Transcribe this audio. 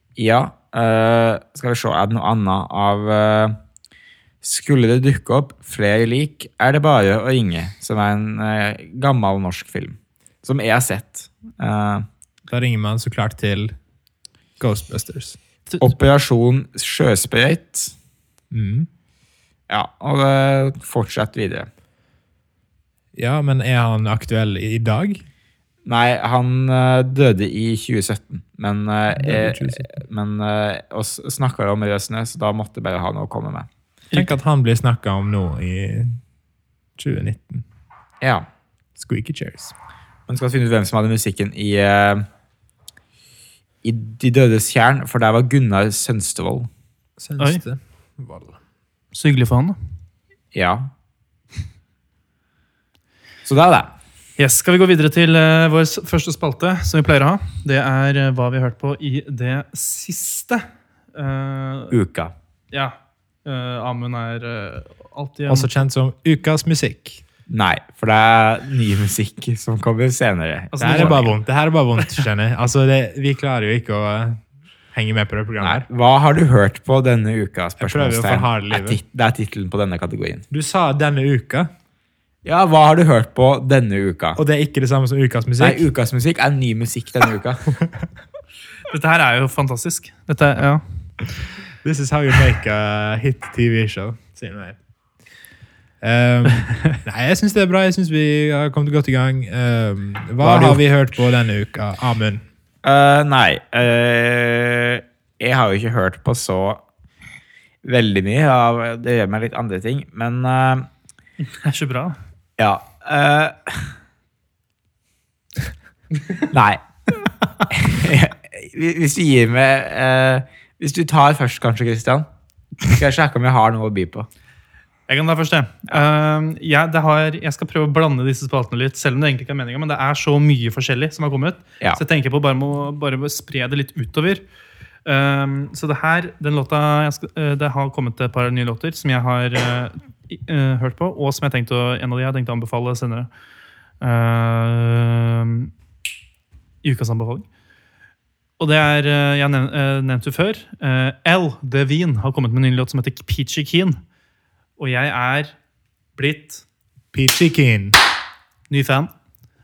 Ja. eh, skal vi se, er det noe annet av eh, Skulle det dukke opp flere lik, er det bare å ringe. Som er en eh, gammel norsk film. Som jeg har sett. Eh, Da ringer man så klart til Ghostbusters. Operasjon Sjøsprøyt. Mm. Ja, og det fortsetter videre. Ja, men er han aktuell i i dag? Nei, han eh, døde i 2017, men, eh, Døde i eh, 2017. men eh, oss snakka om Røsnes, så da måtte jeg bare ha noe å komme med. Tenk at han blir snakka om nå i 2019. Ja, Squeaky chairs. Man skal finne ut hvem som hadde musikken i, eh, i De dødes tjern, for der var Gunnar Sønstevold. Sønste. Vold. Så hyggelig for han, da. Ja. Så det er det. Yes, Skal vi gå videre til eh, vår s- første spalte, som vi pleier å ha? Det er eh, hva vi har hørt på i det siste. Eh, Uka. ja. Eh, Amund er eh, alltid en Også kjent som Ukas musikk. Nei, for det er ny musikk som kommer senere. Altså, Det her er bare vondt, det her er bare vondt, skjønner jeg. Altså, det, vi klarer jo ikke å eh, henge med på det Nei, programmet. her. hva har du hørt på denne uka? prøver å Spørsmålstegn. forharde Er livet. tit- Det er tittelen på denne kategorien. Du sa denne uka, Ja, hva har du hørt på denne uka? og det er ikke det samme som ukas musikk. Nei, ukas musikk er ny musikk denne uka. Dette her er jo fantastisk. Dette, er- ja. This is how you make a hit TV show, sier han her. Um, nei, jeg syns det er bra. Jeg syns vi har kommet godt i gang. Um, hva, har du har vi hørt på denne uka? Amund. Eh, nei. eh, jeg har jo ikke hørt på så veldig mye. Av, det gjør meg litt andre ting. Men eh, Det er så bra. ja eh, Nei. hvis du gir meg eh, Hvis du tar først, kanskje, Christian. Skal jeg sjekke om jeg har noe å by på. Jeg kan ta først, jeg. Ehm, jeg, det har, jeg skal prøve å blande disse spaltene litt, selv om det egentlig ikke er meningen, men det er så mye forskjellig som har kommet. Ja. Så jeg tenker på bare må bare må spre det litt utover. Ehm, så det her, den låta jeg skal, eh, Det har kommet et par nye låter som jeg har eh, i- eh, hørt på, og som jeg tenkte å, en av de jeg har tenkt å anbefale senere. Ehm, I ukas anbefaling. Og det er, eh, jeg nev- eh, nevnte jo før, eh, L. Devine har kommet med en ny låt som heter Peachy Keen. Og jeg er blitt Peachy Keen. ny fan.